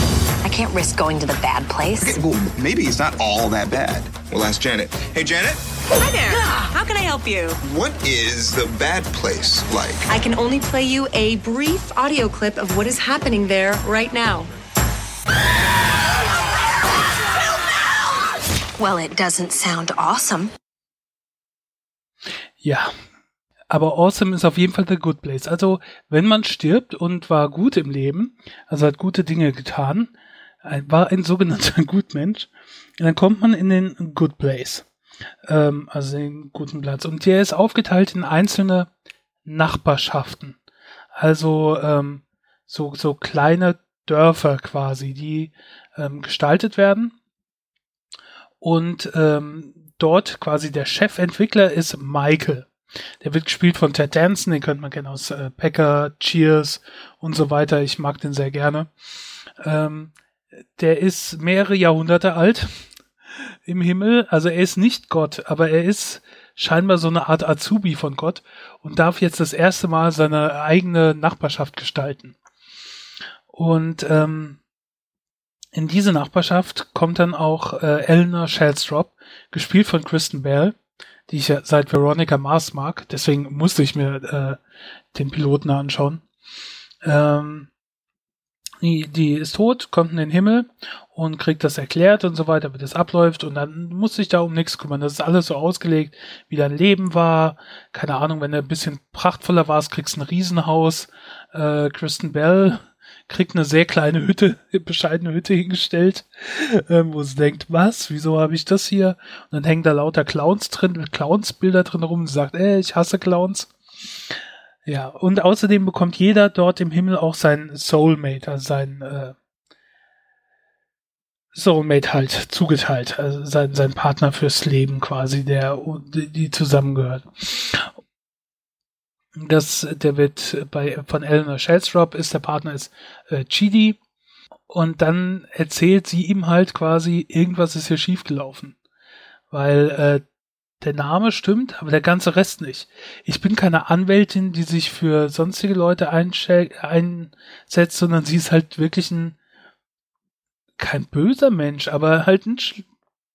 I can't risk going to the bad place. Okay, well, maybe it's not all that bad. We'll ask Janet. Hey, Janet, Hi there. How can I help you? what is the bad place like? I can only play you a brief audio clip of what is happening there right now. Well, it doesn't sound awesome. Ja. Aber Awesome ist auf jeden Fall der Good Place. Also, wenn man stirbt und war gut im Leben, also hat gute Dinge getan, ein- war ein sogenannter Gutmensch, dann kommt man in den Good Place. Ähm, also den guten Platz. Und der ist aufgeteilt in einzelne Nachbarschaften. Also ähm, so, so kleine Dörfer quasi, die ähm, gestaltet werden. Und ähm, dort quasi der Chefentwickler ist Michael. Der wird gespielt von Ted Danson, den könnte man kennen aus äh, Packer, Cheers und so weiter. Ich mag den sehr gerne. Ähm, der ist mehrere Jahrhunderte alt im Himmel. Also er ist nicht Gott, aber er ist scheinbar so eine Art Azubi von Gott und darf jetzt das erste Mal seine eigene Nachbarschaft gestalten. Und ähm, in diese Nachbarschaft kommt dann auch äh, Eleanor Shellstrop, gespielt von Kristen Bell, die ich ja seit Veronica Mars mag. Deswegen musste ich mir äh, den Piloten anschauen. Ähm, die, die ist tot, kommt in den Himmel und kriegt das erklärt und so weiter, wie das abläuft und dann muss sich da um nichts kümmern. Das ist alles so ausgelegt, wie dein Leben war. Keine Ahnung, wenn du ein bisschen prachtvoller warst, kriegst ein Riesenhaus. Äh, Kristen Bell kriegt eine sehr kleine Hütte, bescheidene Hütte hingestellt, ähm, wo sie denkt, was, wieso habe ich das hier? Und dann hängen da lauter Clowns drin, Clowns-Bilder drin rum und sagt, ey, ich hasse Clowns. Ja, und außerdem bekommt jeder dort im Himmel auch sein Soulmate, also sein äh, Soulmate halt zugeteilt, also sein, sein Partner fürs Leben quasi, der die, die zusammengehört. Das, der wird bei von Eleanor Shellstrop ist der Partner ist äh, Chidi und dann erzählt sie ihm halt quasi irgendwas ist hier schiefgelaufen, weil äh, der Name stimmt, aber der ganze Rest nicht. Ich bin keine Anwältin, die sich für sonstige Leute einsetzt, sondern sie ist halt wirklich ein kein böser Mensch, aber halt ein sch